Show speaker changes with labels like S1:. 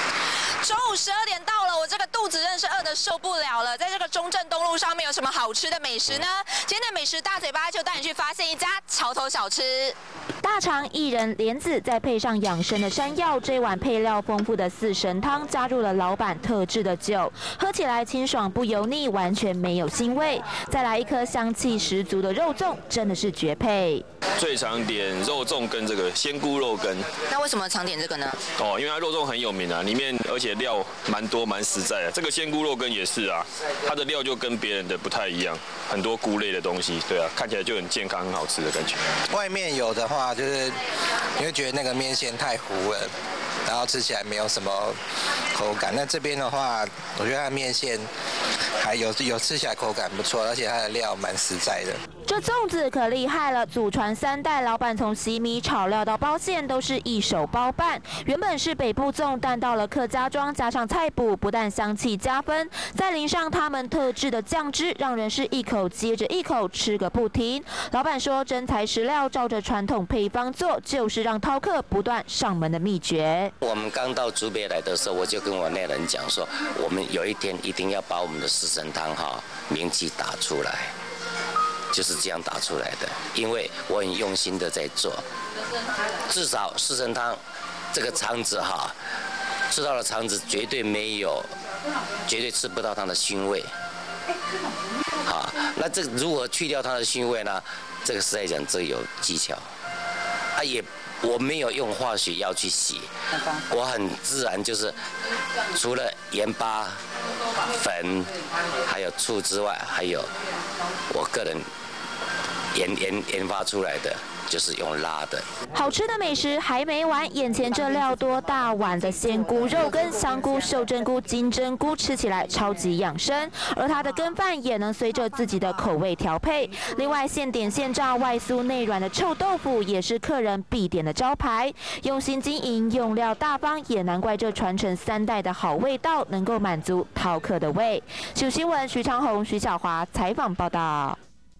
S1: 中午十二点到了，我这个肚子真是饿得受不了了。在这个中正东路上面有什么好吃的美食呢？今天的美食大嘴巴就带你去发现一家桥头小吃。
S2: 大肠薏仁莲子，再配上养生的山药，这碗配料丰富的四神汤，加入了老板特制的酒，喝起来清爽不油腻，完全没有腥味。再来一颗香气十足的肉粽，真的是绝配。
S3: 最常点肉粽跟这个鲜菇肉羹。
S1: 那为什么常点这个呢？
S3: 哦，因为它肉粽很有名啊，里面而且料蛮多蛮实在的。这个鲜菇肉羹也是啊，它的料就跟别人的不太一样，很多菇类的东西，对啊，看起来就很健康、很好吃的感觉。
S4: 外面有的话，就是你会觉得那个面线太糊了，然后吃起来没有什么口感。那这边的话，我觉得它面线还有有吃起来口感不错，而且它的料蛮实在的。
S2: 这粽子可厉害了，祖传三代，老板从洗米、炒料到包馅都是一手包办。原本是北部粽，但到了客家庄，加上菜补，不但香气加分，再淋上他们特制的酱汁，让人是一口接着一口吃个不停。老板说，真材实料，照着传统配方做，就是让饕客不断上门的秘诀。
S5: 我们刚到竹北来的时候，我就跟我那人讲说，我们有一天一定要把我们的四神汤哈名气打出来。就是这样打出来的，因为我很用心的在做，至少四神汤这个肠子哈，吃到了肠子绝对没有，绝对吃不到它的腥味。好，那这如何去掉它的腥味呢？这个实在讲，这有技巧。啊，也我没有用化学药去洗，我很自然就是，除了盐巴粉还有醋之外，还有我个人。研研研发出来的就是用拉的。
S2: 好吃的美食还没完，眼前这料多大碗的鲜菇肉跟香菇、秀珍菇、金针菇，吃起来超级养生。而它的羹饭也能随着自己的口味调配。另外现点现炸、外酥内软的臭豆腐也是客人必点的招牌。用心经营，用料大方，也难怪这传承三代的好味道能够满足饕客的胃。九新闻徐长虹、徐小华采访报道。